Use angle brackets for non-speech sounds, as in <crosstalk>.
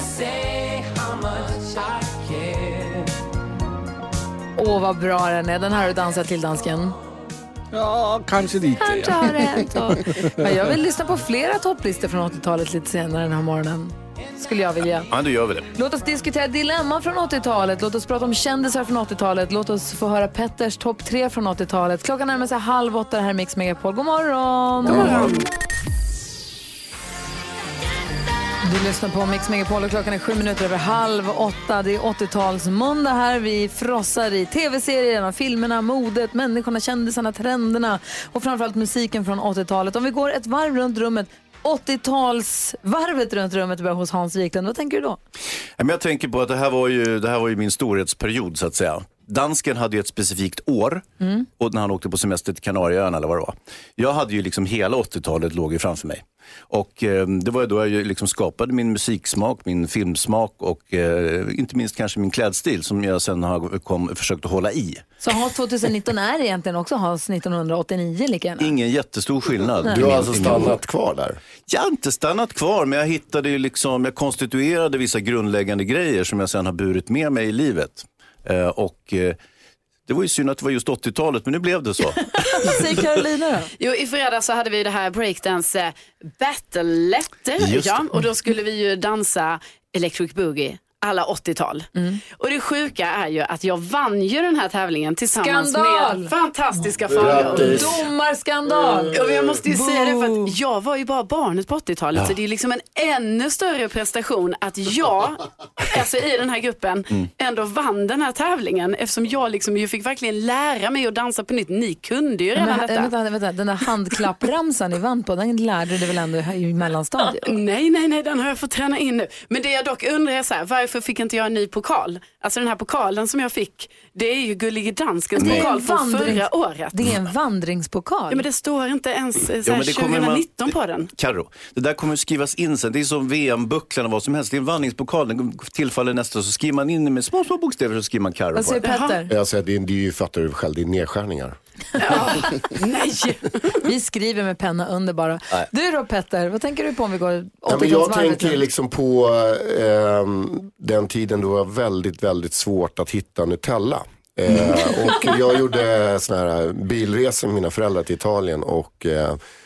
Åh, vad bra den är. Den här har du dansat till, dansken. Ja, kanske lite. Kanske har. Och- <laughs> Ja, jag vill lyssna på flera topplistor från 80-talet lite senare den här morgonen. Skulle jag vilja. Ja, då gör vi det. Låt oss diskutera dilemma från 80-talet. Låt oss prata om kändisar från 80-talet. Låt oss få höra Petters topp tre från 80-talet. Klockan närmar sig halv åtta. Det här är Mix Megapol. God morgon! God morgon. Du lyssnar på Mix Megapol och klockan är sju minuter över halv åtta. Det är 80-talsmåndag här. Vi frossar i tv-serierna, filmerna, modet, människorna, kändisarna, trenderna och framförallt musiken från 80-talet. Om vi går ett varv runt rummet 80-talsvarvet runt rummet börjar hos Hans Wiklund. Vad tänker du då? Jag tänker på att det här var ju, det här var ju min storhetsperiod så att säga dansken hade ju ett specifikt år och när han åkte på semester till Kanarieöarna eller vad det var. Jag hade ju liksom hela 80-talet låg ju framför mig. Och eh, det var ju då jag liksom skapade min musiksmak, min filmsmak och eh, inte minst kanske min klädstil som jag sen har kom, försökt att hålla i. Så Hans 2019 är egentligen också Hans 1989 lika gärna? Ingen jättestor skillnad. Du har alltså stannat kvar där? Jag har inte stannat kvar, men jag hittade ju liksom, jag konstituerade vissa grundläggande grejer som jag sen har burit med mig i livet. Eh, och eh, det var ju synd att det var just 80-talet, men nu blev det så. <laughs> Vad säger Carolina då? Jo, i fredags så hade vi det här breakdance eh, battlet. Just Ja, och då skulle vi ju dansa Electric Boogie alla 80-tal. Och det sjuka är ju att jag vann ju den här tävlingen tillsammans Skandal! med fantastiska. Grattis. Domarskandal! Och jag måste ju säga det för att jag var ju bara barnet på 80-talet så det är liksom en ännu större prestation att jag, alltså i den här gruppen, ändå vann den här tävlingen eftersom jag liksom ju fick verkligen lära mig att dansa på nytt. Ni kunde ju redan Men, detta. vänta, vänta, den där handklappramsan ni vann på, den lärde du väl ändå i mellanstadiet? Nej, nej, nej, den har jag fått träna in nu. Men det jag dock undrar är så här, varför fick inte jag en ny pokal? Alltså den här pokalen som jag fick, det är ju Gullige Danskens en pokal från förra året. Det är en vandringspokal. Ja, men det står inte ens eh, så Jo, här, men det kommer man- 2019 på den. Karo, det där kommer skrivas in sen. Det är som VM-bucklan och vad som helst. Det är en vandringspokal, den tillfaller nästa. Så skriver man in med små, små bokstäver så skriver man Karo Vad på säger det. Petter? Jag säger, det, är, det är ju, fattar du själv, det är nedskärningar. Nej! Vi skriver med penna under bara. Du då Petter, vad tänker du på om vi går Ja, men jag 80-talsvarvet? tänker liksom på ehm, den tiden då det var väldigt, väldigt svårt att hitta Nutella. Eh, och jag gjorde såna här bilresor med mina föräldrar till Italien och eh,